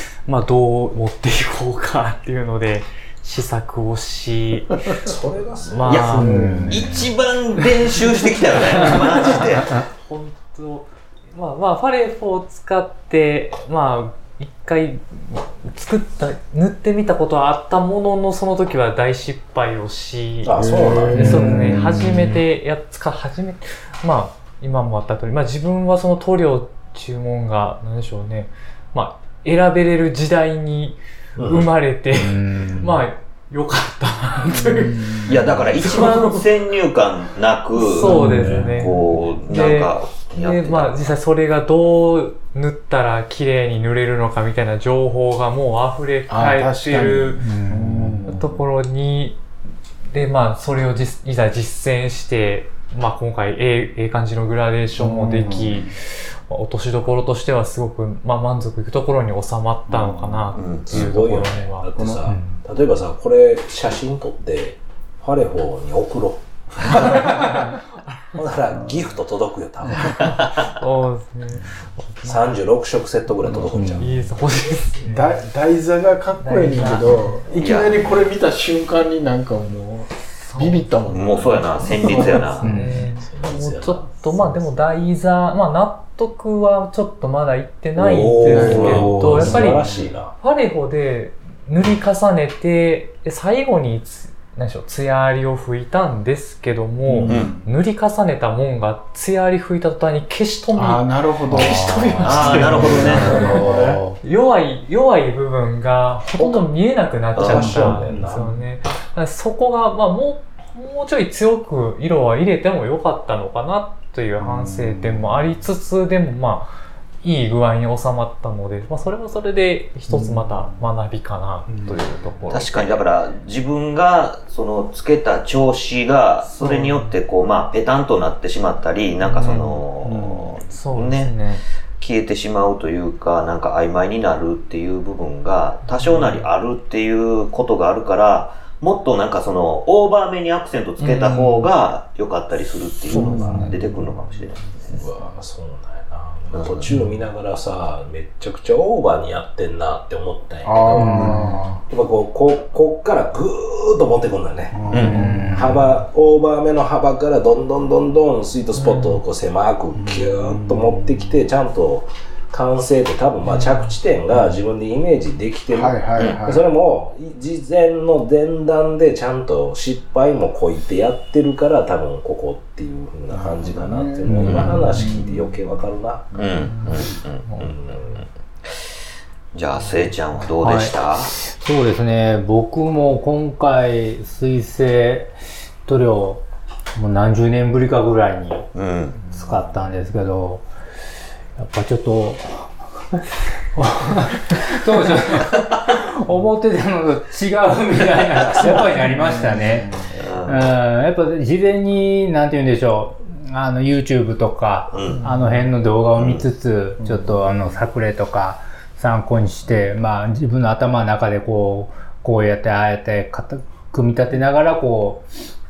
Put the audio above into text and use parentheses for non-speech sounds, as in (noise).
まあ、どう持っていこうかっていうので試作をし (laughs) それがさ、まあうん。一番練習してきたよね、(laughs) マジで。本当。まあまあファレフォを使ってまあ一回作った塗ってみたことはあったもののその時は大失敗をしあ、そうなんでですね、初めてやっつか、初めて、まあ、今もあった通り、まあ自分はその塗料注文が、なんでしょうね、まあ、選べれる時代に生まれて、まあ、よかったな、という。いや、だから一番先入観なく、そうですね。こう、なんか、で、た。まあ実際それがどう塗ったら綺麗に塗れるのかみたいな情報がもう溢れ返ってるうん。ところに、で、まあ、それを実いざ実践して、まあ、今回、ええ、ええ感じのグラデーションもでき、まあ落としどころとしてはすごく、まあ、満足いくところに収まったのかなっていすうところごいよねに。は。だってさ、例えばさ、これ写真撮って、ファレフォーに送ろう。(laughs) ほんならギフト届くよ、多分。そうですね。36色セットぐらい届くんちゃう？いいです、欲しいですね。だ台座がかっこいいねんけど、いきなりこれ見た瞬間になんかもう、ビビったもんね。もうそうやな、戦慄やな。ねもうちょっと、まあでも台座、まあ納得はちょっとまだいってないんですけど、やっぱり素晴らしいな。ファレホで塗り重ねて、で最後につ、何でしょう、艶ありを吹いたんですけども、うん。塗り重ねたもんが艶あり吹いた途端に消し止め、ああ、なるほど。消し止めまああ、してなるほどね。弱い、弱い部分がほとんど見えなくなっちゃったんですよね。そこが、まあもう、もうちょい強く色は入れてもよかったのかなという反省点もありつつ、でもまあ、いい具合に収まったので、まあそれもそれで一つまた学びかなというところ。確かに、だから自分がそのつけた調子が、それによってこう、まあ、ペタンとなってしまったり、なんかその、そうですね。消えてしまうというか、なんか曖昧になるっていう部分が多少なりあるっていうことがあるから、もっとなんかそのオーバーめにアクセントつけた方が良かったりするっていうのが出てくるのかもしれないですね。うわそうなん。途中見ながらさ、めっちゃくちゃオーバーにやってんなって思ったんやけど、やっあぱこう、ここっからぐーっと持ってくんだよね。うん。幅、オーバーめの幅からどんどんどんどんスイートスポットをこう狭くキューッと持ってきて、ちゃんと完成って多分まあ着地点が自分でイメージできてる。それも事前の前段でちゃんと失敗もこいてやってるから多分ここっていう風な感じかなっていうのを今話聞いて余計わかるな。うん。うん。うん。うん。じゃあ、せいちゃんはどうでした、そうですね、僕も今回、水性塗料、もう何十年ぶりかぐらいにうん。使ったんですけど、やっぱちょっと、当初、思ってたのと違うみたいな、やっぱりなりましたね。うん、やっぱ事前に、なんて言うんでしょう、あの YouTube とか、うん。あの辺の動画を見つつ、ちょっとあの作例とか参考にして、まあ自分の頭の中でこう、こうやってああやって組み立てながらこ